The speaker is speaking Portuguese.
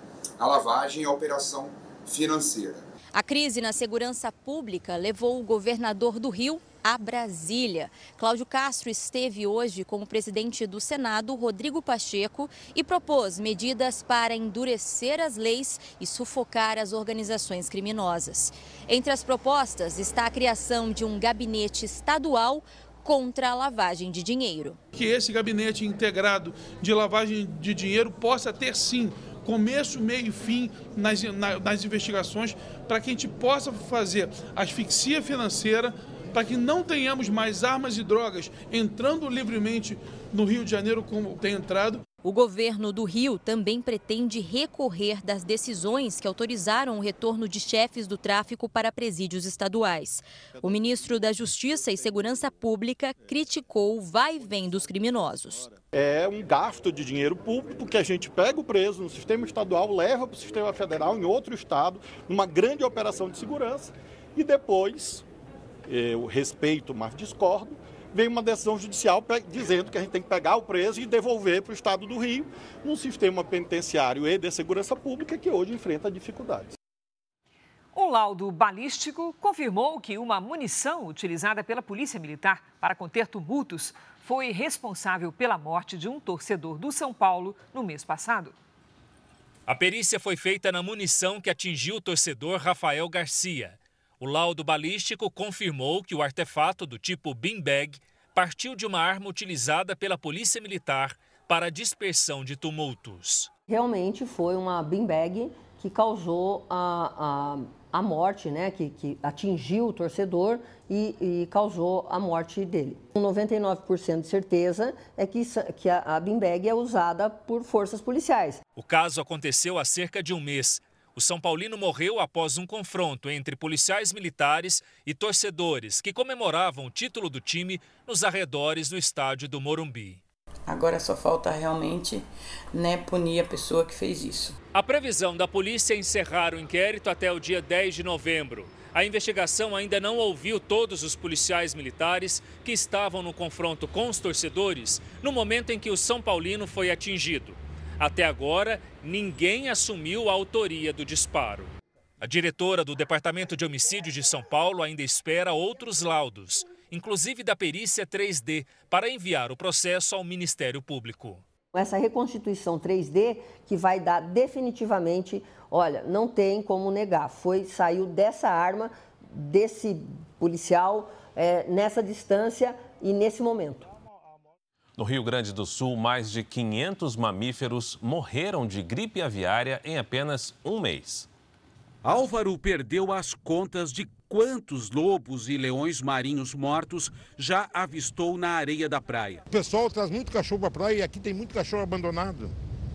a lavagem e a operação financeira. A crise na segurança pública levou o governador do Rio a Brasília. Cláudio Castro esteve hoje com o presidente do Senado, Rodrigo Pacheco, e propôs medidas para endurecer as leis e sufocar as organizações criminosas. Entre as propostas está a criação de um gabinete estadual contra a lavagem de dinheiro. Que esse gabinete integrado de lavagem de dinheiro possa ter sim começo, meio e fim nas, nas investigações, para que a gente possa fazer asfixia financeira, para que não tenhamos mais armas e drogas entrando livremente no Rio de Janeiro como tem entrado. O governo do Rio também pretende recorrer das decisões que autorizaram o retorno de chefes do tráfico para presídios estaduais. O ministro da Justiça e Segurança Pública criticou o vai e vem dos criminosos. É um gasto de dinheiro público que a gente pega o preso no sistema estadual, leva para o sistema federal em outro estado, numa grande operação de segurança, e depois, eu respeito, mas discordo, vem uma decisão judicial dizendo que a gente tem que pegar o preso e devolver para o Estado do Rio, num sistema penitenciário e de segurança pública que hoje enfrenta dificuldades. Um laudo balístico confirmou que uma munição utilizada pela Polícia Militar para conter tumultos foi responsável pela morte de um torcedor do São Paulo no mês passado. A perícia foi feita na munição que atingiu o torcedor Rafael Garcia. O laudo balístico confirmou que o artefato do tipo beanbag partiu de uma arma utilizada pela Polícia Militar para a dispersão de tumultos. Realmente foi uma beanbag que causou a, a, a morte, né? que, que atingiu o torcedor e, e causou a morte dele. Com 99% de certeza é que, que a, a beanbag é usada por forças policiais. O caso aconteceu há cerca de um mês. O São Paulino morreu após um confronto entre policiais militares e torcedores que comemoravam o título do time nos arredores do estádio do Morumbi. Agora só falta realmente né, punir a pessoa que fez isso. A previsão da polícia é encerrar o inquérito até o dia 10 de novembro. A investigação ainda não ouviu todos os policiais militares que estavam no confronto com os torcedores no momento em que o São Paulino foi atingido. Até agora, ninguém assumiu a autoria do disparo. A diretora do Departamento de Homicídio de São Paulo ainda espera outros laudos, inclusive da perícia 3D, para enviar o processo ao Ministério Público. Essa reconstituição 3D que vai dar definitivamente, olha, não tem como negar, foi saiu dessa arma, desse policial, é, nessa distância e nesse momento. No Rio Grande do Sul, mais de 500 mamíferos morreram de gripe aviária em apenas um mês. Álvaro perdeu as contas de quantos lobos e leões marinhos mortos já avistou na areia da praia. O pessoal traz muito cachorro para a praia e aqui tem muito cachorro abandonado.